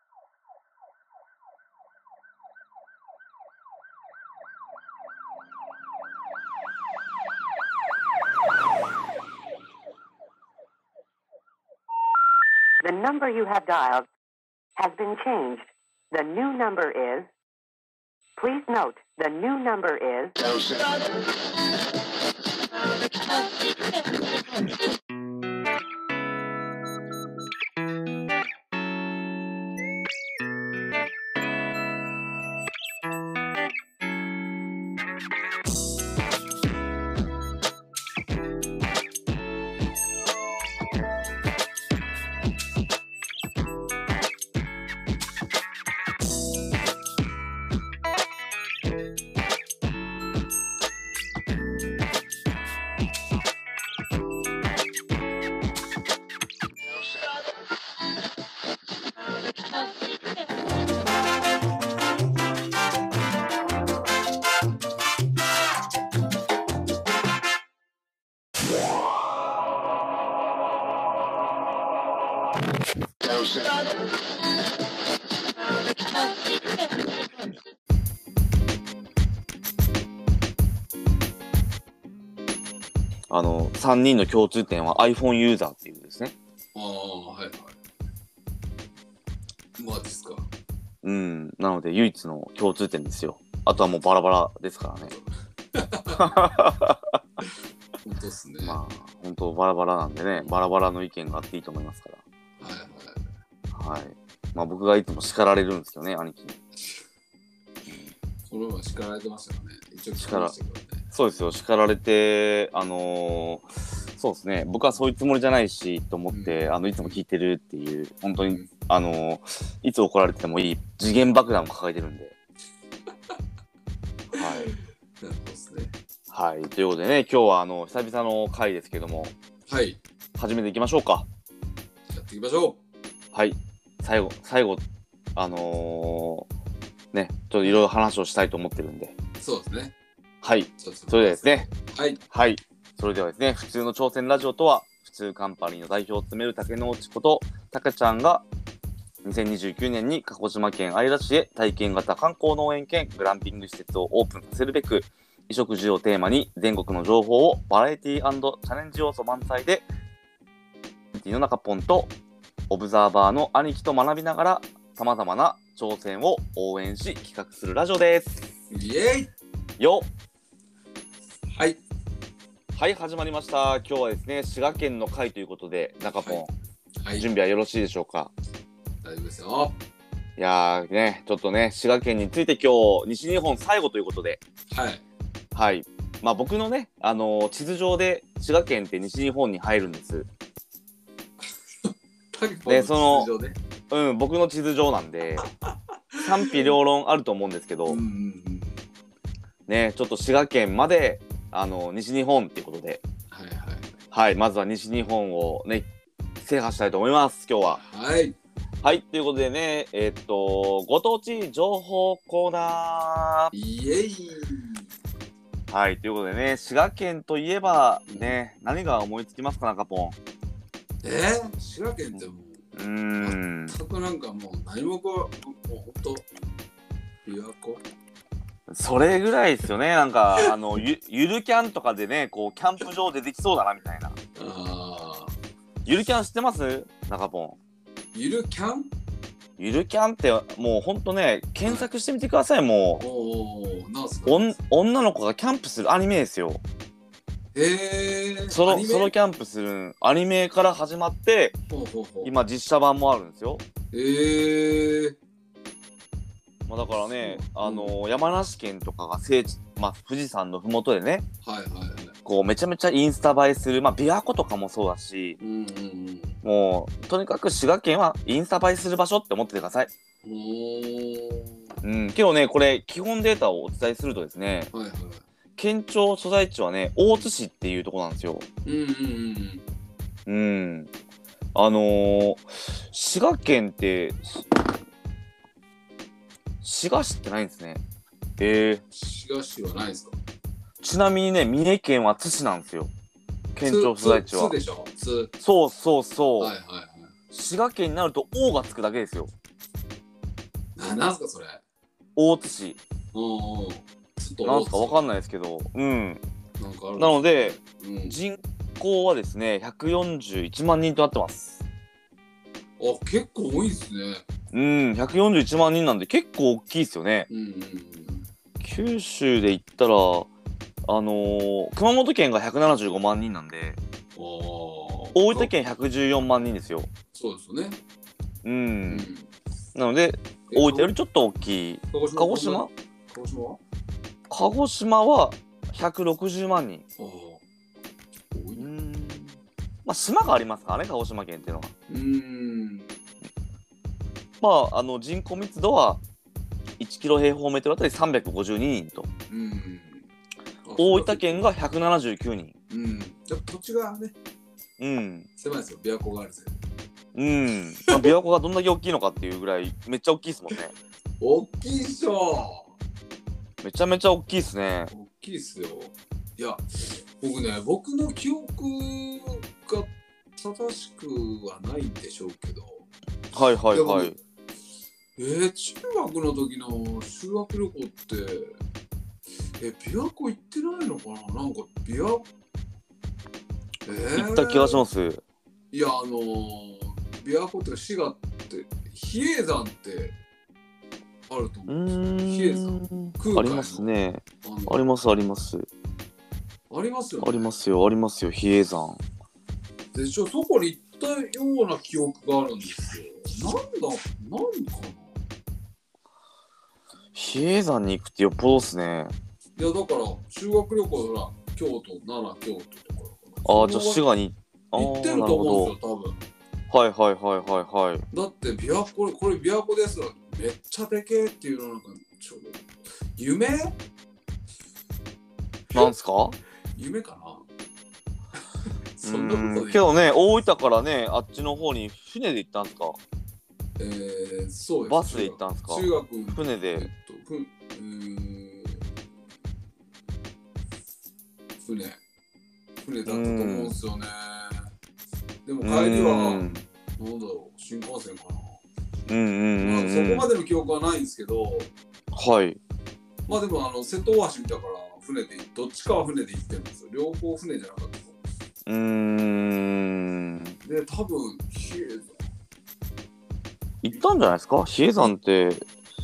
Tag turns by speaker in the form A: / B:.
A: The number you have dialed has been changed. The new number is. Please note, the new number is.
B: あの、3人の共通点は iPhone ユーザーっていうですね。
C: ああ、はいはい。まあですか。
B: うん。なので、唯一の共通点ですよ。あとはもうバラバラですからね。
C: 本当ですね。
B: まあ、本当バラバラなんでね、バラバラの意見があっていいと思いますか
C: はいはい。
B: ら。はい。まあ、僕がいつも叱られるんですけどね、兄貴に。
C: このまま叱られてましたからね。一応叱られましたけどね。
B: そうですよ、叱られて、あのーそうですね、僕はそういうつもりじゃないし、と思って、あの、いつも聞いてるっていう、本当に、
C: うん
B: あのーいつ怒られてもいい次元爆弾を抱えてるんで。はい。
C: なるほどですね。
B: はい、ということでね、今日はあの久々の回ですけども、
C: はい。
B: 始めていきましょうか。
C: やっていきましょ
B: はい、最後、最後、あのーね、ちょっといろいろ話をしたいと思ってるんで、
C: う。そうですね。
B: はい、
C: ちょっと
B: それではですね、
C: はい。
B: はい、それではですね、普通の挑戦ラジオとは、普通カンパニーの代表を務める竹之内こと、たけちゃんが、2029年に鹿児島県姶良市へ体験型観光農園兼グランピング施設をオープンさせるべく、衣食住をテーマに全国の情報をバラエティチャレンジ要素満載で、ティの中ポンとオブザーバーの兄貴と学びながら、さまざまな挑戦を応援し企画するラジオです。
C: イエイ
B: よっ
C: はい。
B: はい、始まりました。今日はですね、滋賀県の会ということで、中ポン、
C: はい。
B: 準備はよろしいでしょうか。
C: 大丈夫ですよ。
B: いやーね、ちょっとね、滋賀県について今日、西日本最後ということで、
C: はい。
B: はい。まあ僕のね、あのー地図上で滋賀県って西日本に入るんです。
C: タケポン
B: でその
C: 通常ね
B: うん、僕の地図上なん で、賛否両論あると思うんですけ
C: う
B: ど
C: んう、んうん。
B: ね、ちょっと滋賀県まで、あのー西日本っていうことで、
C: はいはい。
B: はい、まずは西日本をね、制覇したいと思います、今日は。
C: はい。
B: はい、ということでね、えーっと、ご当地情報コーナ
C: イエイ
B: ー。はい、ということでね、滋賀県といえば、ね、何が思いつきますか、中ポ
C: えー、滋賀県ってもう、
B: ン。うーん、
C: 全くなんかもう何もこう、もうほんと、琵琶湖
B: それぐらいですよね、なんか、あの、ゆゆるキャンとかでね、こう、キャンプ場でできそうだな、みたいな。
C: ああ。
B: ゆるキャン知ってます中ポ
C: ゆるキャン
B: ン。ゆるキャンって、もうほんとね、検索してみてください、もう。
C: おお、なんすか
B: おん女の子がキャンプするアニメですよ。
C: へえ。
B: ソ
C: ア
B: ロ
C: ニメ
B: ソロキャンプするアニメから始まって、
C: ほうほうほう。
B: 今実写版もあるんですよ。
C: へえ。
B: まあ、だからね、
C: そう
B: あの山梨県とかが聖地、まあ、富士山の麓でね
C: はいはいはい。
B: こうめちゃめちゃインスタ映えする、まあ、琵琶湖とかもそうだし
C: うんうん
B: もうとにかく滋賀県はインスタ映えする場所って思っててください。
C: うん。お
B: うん、けどねこれ基本データをお伝えするとですね
C: お。はいは
B: 県庁所在地はね大津市っていうところなんですよ。
C: い。うんうん
B: うんあのー滋賀県ってし滋賀市ってないんですね。えー、
C: 滋賀市はないんですか
B: ちなみにね、三重県は津市なんですよ。県庁所在地は
C: つつ。でしょつ。
B: そうそうそう、
C: はいはいはい。
B: 滋賀県になると、王がつくだけですよ。
C: ななんすかそれ。
B: 大津市。
C: うんうん。ちょっと
B: なんすかわか
C: ん
B: んないですけど。うん。
C: なんかある
B: なので、
C: うん、
B: 人口はですね、141万人となってます。
C: あ結構多いですね。
B: うん、141万人なんで結構大きいですよね。
C: うんうんうん。
B: 九州で言ったら、あのー熊本県が175万人なんで、
C: お
B: 大分県114万人ですよ。
C: そうですよね。
B: う
C: うん
B: ん。なので、大分よりちょっと大きい。
C: 鹿児
B: 鹿児島
C: 鹿児島は
B: 鹿児島は160万人。
C: ああ。多いな。
B: まあ、島がありますからね、鹿児島県っていうのは。
C: うん。
B: まあ、あの人口密度は1キロ平方メートルあたり352人と。
C: うん。
B: 大分県が179人。
C: うん。やっぱ土地がね、
B: うん。
C: 狭いですよ。琵琶湖があるぜ。
B: うん。まあ、琵琶湖がどんだけ大きいのかっていうぐらい、めっちゃ大きいですもんね。
C: 大きいっしょ
B: めちゃめちゃ大きいですね。
C: 大きいっすよ。いや、僕ね、僕の記憶が正しくはないんでしょうけど、
B: はいはい
C: でも
B: は
C: ね
B: い。
C: えー、中学の時の修学旅行って、え、琵琶湖行ってないのかななんか琵琶えー
B: 行った気がします。
C: いや、あのー、琵琶湖っていうか滋賀って、比叡山ってあると
B: う
C: 思う。
B: ーん。
C: 空海の
B: ありますね。
C: あの
B: ありますあります。
C: ありますよ、ね。
B: ありますよありますよ。比叡山。
C: でしょそこに行ったような記憶があるんですよ。なんだ、なんかな。
B: 比叡山に行くってよっぽどっすね。
C: いや、だから、修学旅行でほら、京都、奈良、京都とかだから。
B: ああ、じゃあ滋賀に。あ
C: 行って
B: ー
C: る
B: な
C: と
B: るほ
C: 思う
B: ど
C: んですよ、多分。
B: はいはいはいはいはい。
C: だって、琵琶湖、これ、これ琵琶湖ですら、めっちゃでけえっていうのなんか、ちょっと、夢
B: なんすか
C: 夢かな そんなこと
B: う
C: なんい
B: けどね、大分からね、あっちの方に船で行ったんすか
C: えー、そうです。
B: バスで行ったんすか
C: 中学の
B: 船
C: えっ
B: で。
C: と、ふ、うーん船、船だったと思うんですよね。でも帰り
B: う
C: は、
B: ん
C: なんだろう、新幹線か
B: うんう
C: な。
B: ん
C: まあ、
B: うん
C: そ
B: うん
C: こまでの記憶はないんですけど、
B: はい。
C: まあでも、あの、瀬戸大橋見たから、船で、どっちかは船で行ってるんですよ。両方船じゃなかったと思
B: うーん。
C: うで、多分、比叡
B: 行ったんじゃないですか比叡山って、